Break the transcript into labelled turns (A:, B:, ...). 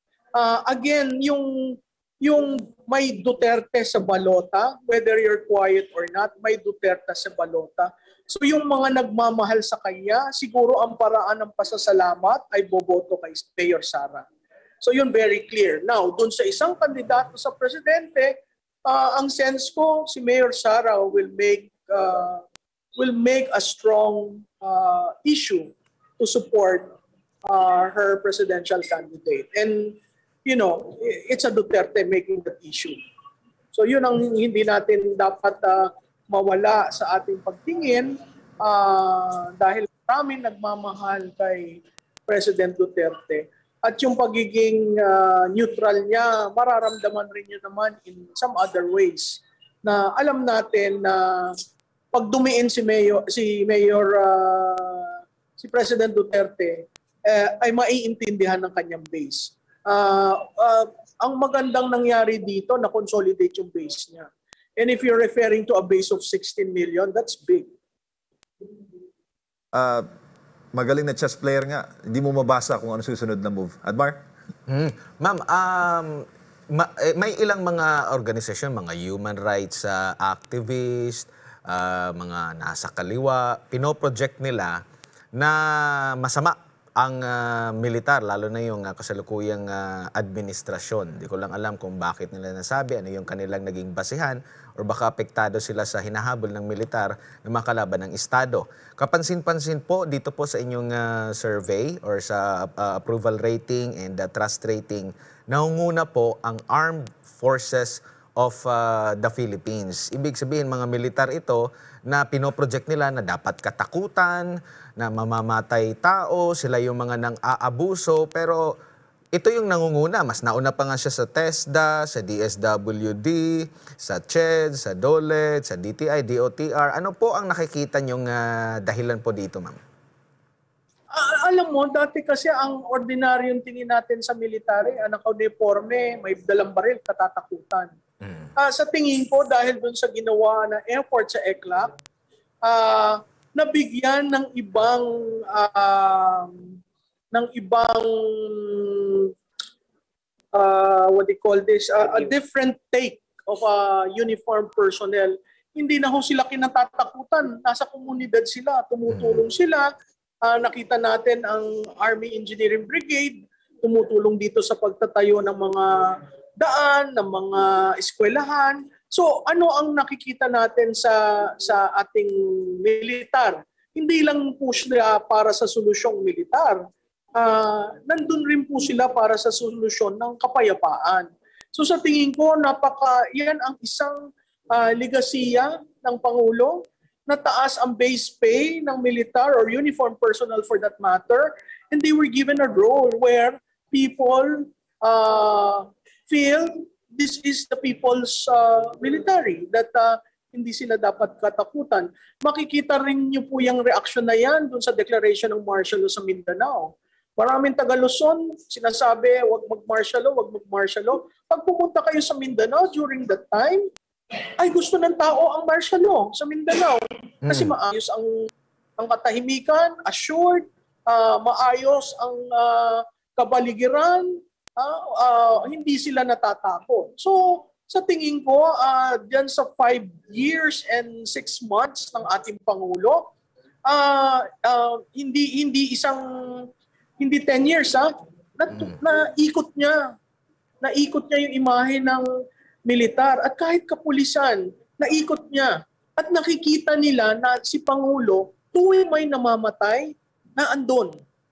A: Uh, again, yung yung may Duterte sa balota, whether you're quiet or not, may Duterte sa balota. So yung mga nagmamahal sa kanya, siguro ang paraan ng pasasalamat ay boboto kay Mayor Sara. So yun very clear. Now, dun sa isang kandidato sa presidente, ah, ang sense ko si Mayor Sara will make ah, will make a strong ah, issue to support ah, her presidential candidate. And you know, it's a Duterte making that issue. So yun ang hindi natin dapat ah, mawala sa ating pagtingin ah, dahil maraming nagmamahal kay President Duterte. At yung pagiging ah, neutral niya, mararamdaman rin niya naman in some other ways na alam natin na pag dumiin si Mayor si Mayor ah, si President Duterte eh, ay maiintindihan ng kanyang base. Ah, ah, ang magandang nangyari dito na consolidate yung base niya. And if you're referring to a base of 16 million, that's big.
B: Ah, magaling na chess player nga, hindi mo mabasa kung ano susunod na move. Admar?
C: Hmm. Ma'am, um, ma- eh, may ilang mga organisasyon, mga human rights uh, activist, uh, mga nasa kaliwa, pinoproject nila na masama ang uh, militar, lalo na yung uh, kasalukuyang uh, administrasyon. Hindi ko lang alam kung bakit nila nasabi, ano yung kanilang naging basihan, or baka apektado sila sa hinahabol ng militar na makalaban ng Estado. Kapansin-pansin po dito po sa inyong uh, survey or sa uh, approval rating and uh, trust rating, nangunguna po ang Armed Forces of uh, the Philippines. Ibig sabihin, mga militar ito na pinoproject nila na dapat katakutan, na mamamatay tao, sila yung mga nang aabuso, pero ito yung nangunguna. Mas nauna pa nga siya sa TESDA, sa DSWD, sa CHED, sa DOLED, sa DTI, DOTR. Ano po ang nakikita niyong ah, dahilan po dito, ma'am?
A: Ah, alam mo, dati kasi ang ordinaryong tingin natin sa military, ah, naka-uniforme, may dalang baril, katatakutan. Ah, sa tingin ko, dahil dun sa ginawa na effort sa ECLAC, ah, nabigyan ng ibang ah, ng ibang uh, what you call this, uh, a different take of uh, uniformed personnel. Hindi na ho sila kinatatakutan. Nasa komunidad sila, tumutulong sila. Uh, nakita natin ang Army Engineering Brigade, tumutulong dito sa pagtatayo ng mga daan, ng mga eskwelahan. So ano ang nakikita natin sa sa ating militar? Hindi lang po sila para sa solusyong militar uh, nandun rin po sila para sa solusyon ng kapayapaan. So sa tingin ko, napaka, yan ang isang uh, ligasiya ng Pangulo na taas ang base pay ng militar or uniform personnel for that matter. And they were given a role where people uh, feel this is the people's uh, military, that uh, hindi sila dapat katakutan. Makikita rin niyo po yung reaction na yan dun sa declaration ng martial law sa Mindanao. Maraming taga Luzon, sinasabi, wag mag-martial law, wag mag-martial law. Pag pumunta kayo sa Mindanao during that time, ay gusto ng tao ang martial law sa Mindanao. Kasi hmm. maayos ang ang katahimikan, assured, uh, maayos ang uh, kabaligiran, uh, uh, hindi sila natatakot. So, sa tingin ko, uh, diyan sa five years and six months ng ating Pangulo, uh, uh, hindi hindi isang hindi 10 years ha, na, mm. naikot niya. Naikot niya yung imahe ng militar at kahit kapulisan, naikot niya. At nakikita nila na si Pangulo tuwing may namamatay na andon.